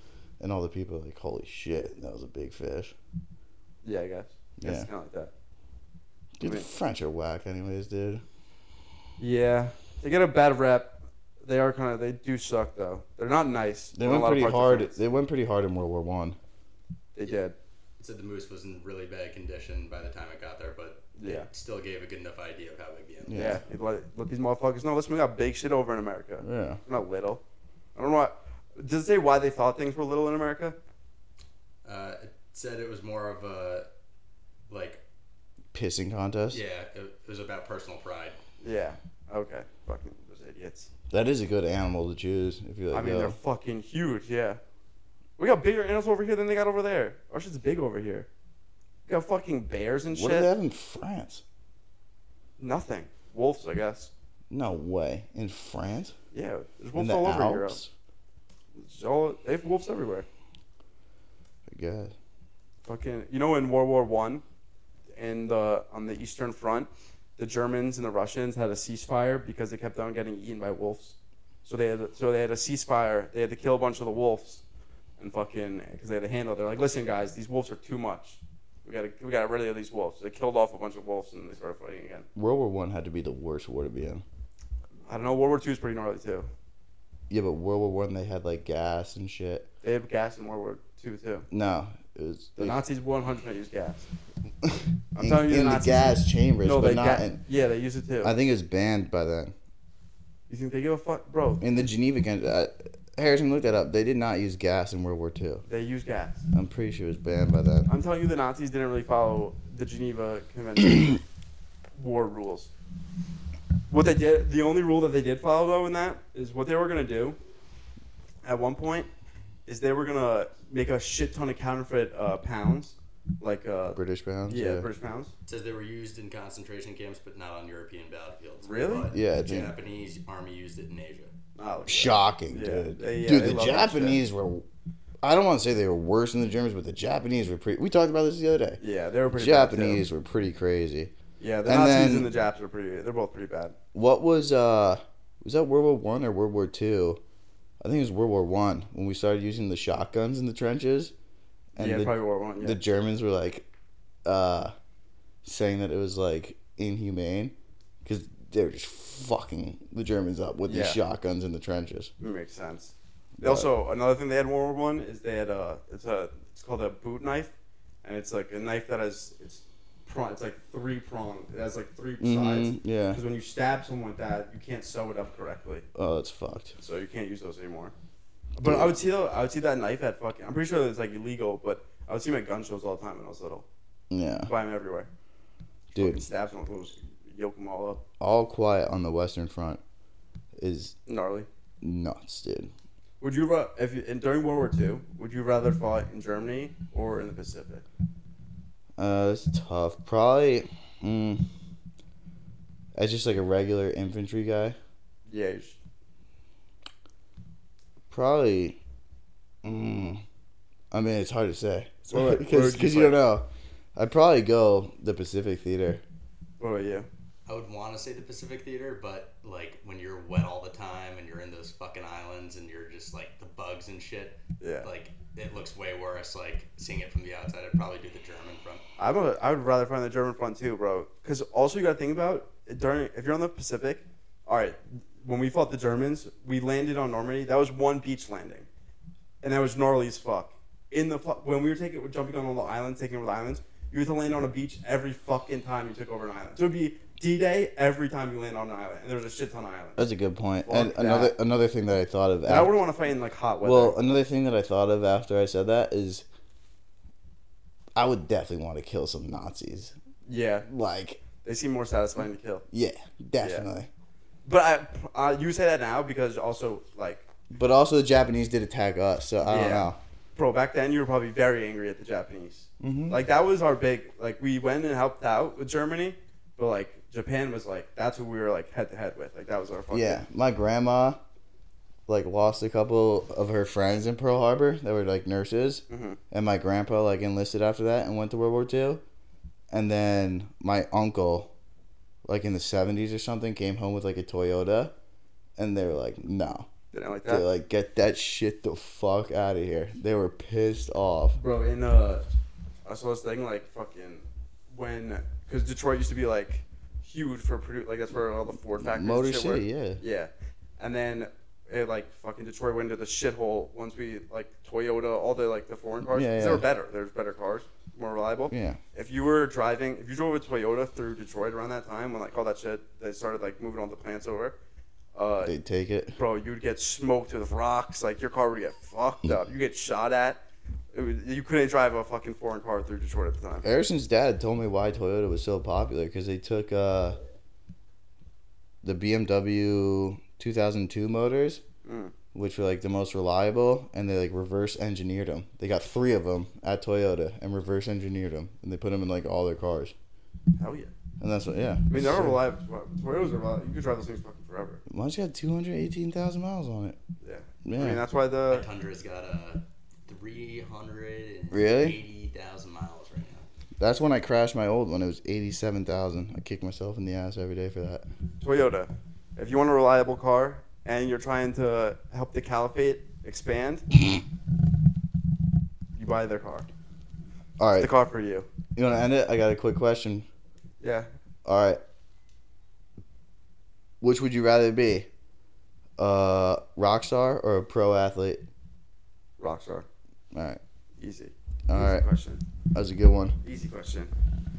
and all the people are like, "Holy shit, that was a big fish." Yeah, I guess. Yeah. It's kind of like that. Dude, the Right. French are whack, anyways, dude. Yeah, they get a bad rep. They are kind of they do suck though. They're not nice. They in a went lot of pretty parts of hard. France. They went pretty hard in World War One. They did. It said the moose was in really bad condition by the time it got there, but Yeah. it still gave a good enough idea of how big the animal. Yeah. Yeah. They Let, let these motherfuckers know. Listen, we got big shit over in America. Yeah. We're not little. I don't know. Why, does it say why they thought things were little in America? Uh, it said it was more of a like Pissing contest. yeah, it, it was about personal pride. Yeah. Okay. Fucking those idiots. That is a good animal to choose if you like. I mean, yo. they're fucking huge, yeah. We got bigger animals over here than they got over there. Our shit's big over here. We got fucking bears and shit. what do they have in France? Nothing. Wolves, I guess. No way. In France? Yeah, there's in wolves the all over Europe. Alps? It's all, they have wolves everywhere. I guess. Fucking, you know, in World War One, in the on the Eastern Front, the Germans and the Russians had a ceasefire because they kept on getting eaten by wolves. So they had, so they had a ceasefire. They had to kill a bunch of the wolves, and fucking, because they had to handle. it. They're like, listen, guys, these wolves are too much. We gotta, we gotta rid of these wolves. So they killed off a bunch of wolves, and they started fighting again. World War One had to be the worst war to be in. I don't know. World War Two is pretty gnarly too. Yeah, but World War One they had like gas and shit. They had gas in World War Two too. No, it was The Nazis 100% used gas. I'm in, telling you, the in the Nazis- gas chambers, No, but they not. got. in, Yeah, they used it too. I think it was banned by then. you think they give a fuck, bro? In the Geneva, Con- uh, Harrison looked that up. They did not use gas in World War Two. They use gas. I'm pretty sure it was banned by then. I'm telling you, the Nazis didn't really follow the Geneva Convention war rules. What they did, the only rule that they did follow though in that is what they were gonna do. At one point, is they were gonna make a shit ton of counterfeit uh, pounds, like uh, British pounds. yeah, British pounds. It says they were used in concentration camps, but not on European battlefields. Really? But Yeah, I The think- Japanese army used it in Asia. Oh, Shocking, Yeah, dude. they- yeah, dude, they the love that Japanese were. I don't want to say they were worse than the Germans, but the Japanese were pretty. We talked about this the other day. yeah, they were pretty bad, too. Japanese were pretty crazy. Yeah, the And Nazis then- and the Japs are pretty. They're both pretty bad. What was uh? Was that World War One or World War Two? I think it was World War One when we started using the shotguns in the trenches, and yeah, the, probably World War One. Yeah. the Germans were like, uh, saying that it was like inhumane because they were just fucking the Germans up with Yeah. these shotguns in the trenches. makes sense. They But- also another thing they had in World War One is they had a it's a it's called a boot knife, and it's like a knife that has it's prong it's like three pronged. It has like 3 sides. Mhm, yeah. Because when you stab someone with that, you can't sew it up correctly, Oh, that's fucked. so you can't use those anymore. But I would see though I would see that knife at fucking. I'm pretty sure it's like illegal, but I would see my gun shows all the time when I was little. Yeah, Buy them everywhere. Fucking dude. stab someone, with those, yoke them all up. All quiet on the Western Front is Gnarly. nuts, dude. Would you ra- if you, and during World War Two? Would you rather fight in Germany or in the Pacific? Uh, it's tough. Probably. Mm, as just like a regular infantry guy, Yeah, you sh- probably. Mm, I mean, it's hard to say So where- where because would you you, don't know. I'd probably go the Pacific Theater. what about you? I would want to say the Pacific Theater, but like when you're wet all the time and you're in those fucking islands and you're just like the bugs and shit, Yeah, like it looks way worse. Like seeing it from the outside, I'd probably do the German front. I'm a, I would rather find the German front too, bro. Because also you got to think about during if you're on the Pacific. All right, when we fought the Germans, we landed on Normandy. That was one beach landing, and that was gnarly as fuck. In the fu- when we were taking jumping on all the islands, taking over the islands, you had to land on a beach every fucking time you took over an island. So it'd be D Day every time you land on an island, and there was a shit ton of islands. That's a good point. Fuck and that. another another thing that I thought of. And I After, wouldn't want to fight in like hot weather. well, uh, another thing that I thought of after I said that is, I would definitely want to kill some Nazis. yeah, Like, they seem more satisfying to kill. yeah, definitely. But I, uh, you say that now because also like, But also, the Japanese did attack us, so I don't Yeah. know. bro, back then you were probably very angry at the Japanese. Mhm. Like that was our big like we went and helped out with Germany, but like Japan was like that's who we were like head to head with. Like that was our fucking Yeah, my grandma, like, lost a couple of her friends in Pearl Harbor that were like nurses, Mhm. and my grandpa like enlisted after that and went to World War Two, and then my uncle, like in the seventies or something, came home with like a Toyota, and they were like, no, Didn't I like they're that. like, get that shit the fuck out of here. They were pissed off. Bro, in uh, I saw this thing like fucking when because Detroit used to be like huge for produ- like that's where all the Ford factories Motor and shit were. City, yeah. Yeah, and then it like fucking Detroit went into the shithole once we like Toyota, all the like the foreign cars. Yeah, 'cause yeah. They were better. There's better cars, more reliable. Yeah. If you were driving, if you drove a Toyota through Detroit around that time when like all that shit, they started like moving all the plants over. Uh, They'd take it. bro, you'd get smoked with rocks. Like your car would get fucked up. You get shot at. It was, you couldn't drive a fucking foreign car through Detroit at the time. Harrison's dad told me why Toyota was so popular because they took uh, the BMW 2002 motors, Mm. which were like the most reliable, and they like reverse engineered them. They got three of them at Toyota and reverse engineered them, and they put them in like all their cars. Hell yeah. And that's what, yeah. I mean, they're all reliable. Toyotas are reliable. You could drive those things fucking forever. Mine's got 218,000 miles on it. Yeah. Yeah. I mean, that's why My Uh. the Tundra's got a three hundred and Really? eighty thousand miles right now. that's when I crashed my old one. It was 87,000. I kick myself in the ass every day for that. Toyota. If you want a reliable car and you're trying to help the caliphate expand, you buy their car. All The right. car for you. You want to end it? I got a quick question. Yeah. All right. Which would you rather be, a rock star or a pro athlete? Rockstar. All right, Easy. all Easy right. question. That was a good one. Easy question.